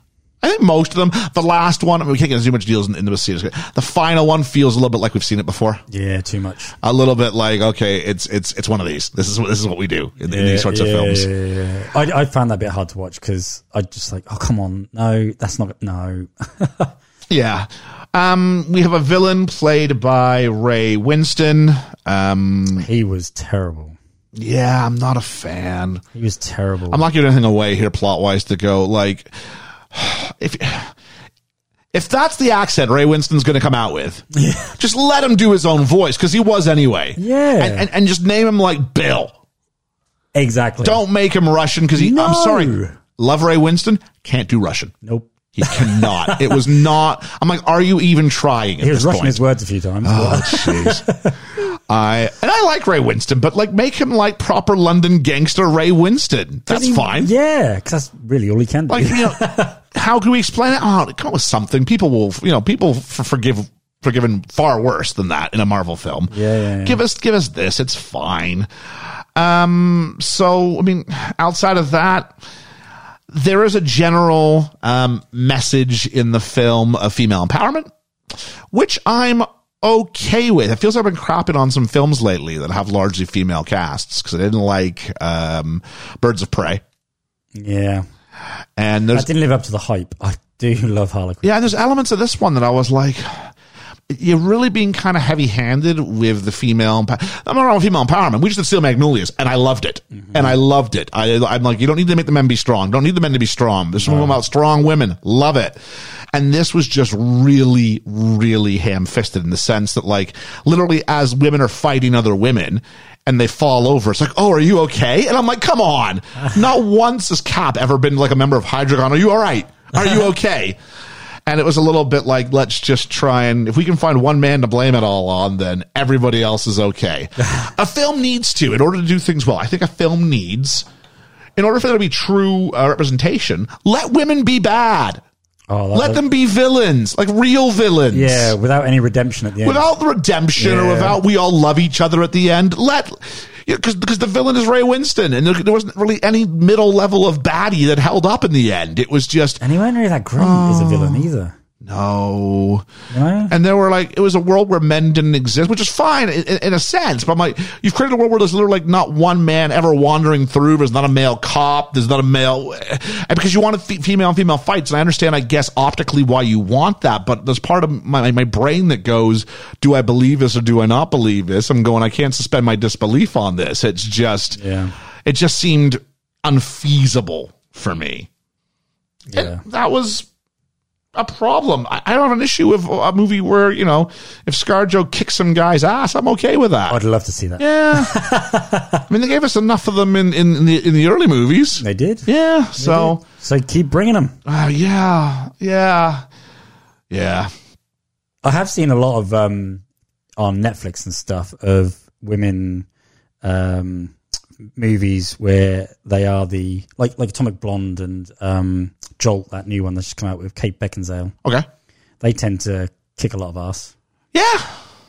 I think most of them. The last one, I mean, we can't get into too much deals in, in the series. The final one feels a little bit like we've seen it before. Yeah, too much. A little bit like okay, it's it's it's one of these. This is what this is what we do in, in Yeah, these sorts yeah, of films. yeah, yeah. I, I found that a bit hard to watch because I just like, oh, come on. No, that's not, no. Yeah. Um, we have a villain played by Ray Winston. Um, He was terrible. yeah, I'm not a fan. He was terrible. I'm not giving anything away here plot wise to go like if if that's the accent Ray Winston's going to come out with, just let him do his own voice because he was anyway. Yeah. and, and and just name him like Bill. exactly. Don't make him Russian because he. I'm No. sorry, love Ray Winston can't do Russian. Nope. He cannot. it was not. I'm like, are you even trying? At He was this rushing point? his words a few times. Oh jeez. I and I like Ray Winston, but like make him like proper London gangster Ray Winston. That's fine. Yeah, because that's really all he can do. Like you know, how can we explain it? Oh, come up with something. People will, you know, people f- forgive forgiven far worse than that in a Marvel film. Yeah, yeah, yeah. Give us give us this. It's fine. Um. So I mean, outside of that. There is a general um, message in the film of female empowerment which I'm okay with. It feels like I've been crapping on some films lately that have largely female casts because I didn't like um, Birds of Prey. yeah. And I there's didn't live up to the hype. I do love Harlequin. yeah, and there's elements of this one that I was like, you're really being kind of heavy-handed with the female. Empower- I'm not wrong with female empowerment. We just did Steel Magnolias, and I loved it, and I loved it. I, I'm like, you don't need to make the men be strong. Don't need the men to be strong. This is a film about strong women. Love it. And this was just really, really ham-fisted in the sense that, like, literally, as women are fighting other women. And they fall over. It's like, oh, are you okay? And I'm like, come on. Not once has Cap ever been like a member of Hydreigon. Are you all right? Are you okay? And it was a little bit like, let's just try and if we can find one man to blame it all on, then everybody else is okay. a film needs to, in order to do things well. I think a film needs, in order for there to be true uh, representation, let women be bad. Oh, that- Let them be villains, like real villains. Yeah, without any redemption at the end. Without the redemption or Yeah. without we all love each other at the end, let because because the villain is Ray Winston, and there, there wasn't really any middle level of baddie that held up in the end. It was just and he wasn't really that great as Oh. a villain either. no, You know? and there were like, it was a world where men didn't exist, which is fine in, in- in a sense. But I'm like, you've created a world where there's literally like not one man ever wandering through. There's not a male cop. There's not a male. And because you want a fe- female and female fights. And I understand, I guess, optically why you want that. But there's part of my, my brain that goes, do I believe this or do I not believe this? I'm going, I can't suspend my disbelief on this. It's just, Yeah. it just seemed unfeasible for me yeah. that was a problem. I, I don't have an issue with a movie where you know if ScarJo kicks some guy's ass, I'm okay with that. I'd love to see that. yeah, I mean they gave us enough of them in in, in the in the early movies. They did. Yeah, so So keep bringing them. uh, yeah, yeah, yeah. I have seen a lot of um, on Netflix and stuff of women um, movies where they are the like like Atomic Blonde and um, Jolt, that new one that's just come out with Kate Beckinsale. Okay, They tend to kick a lot of ass, yeah,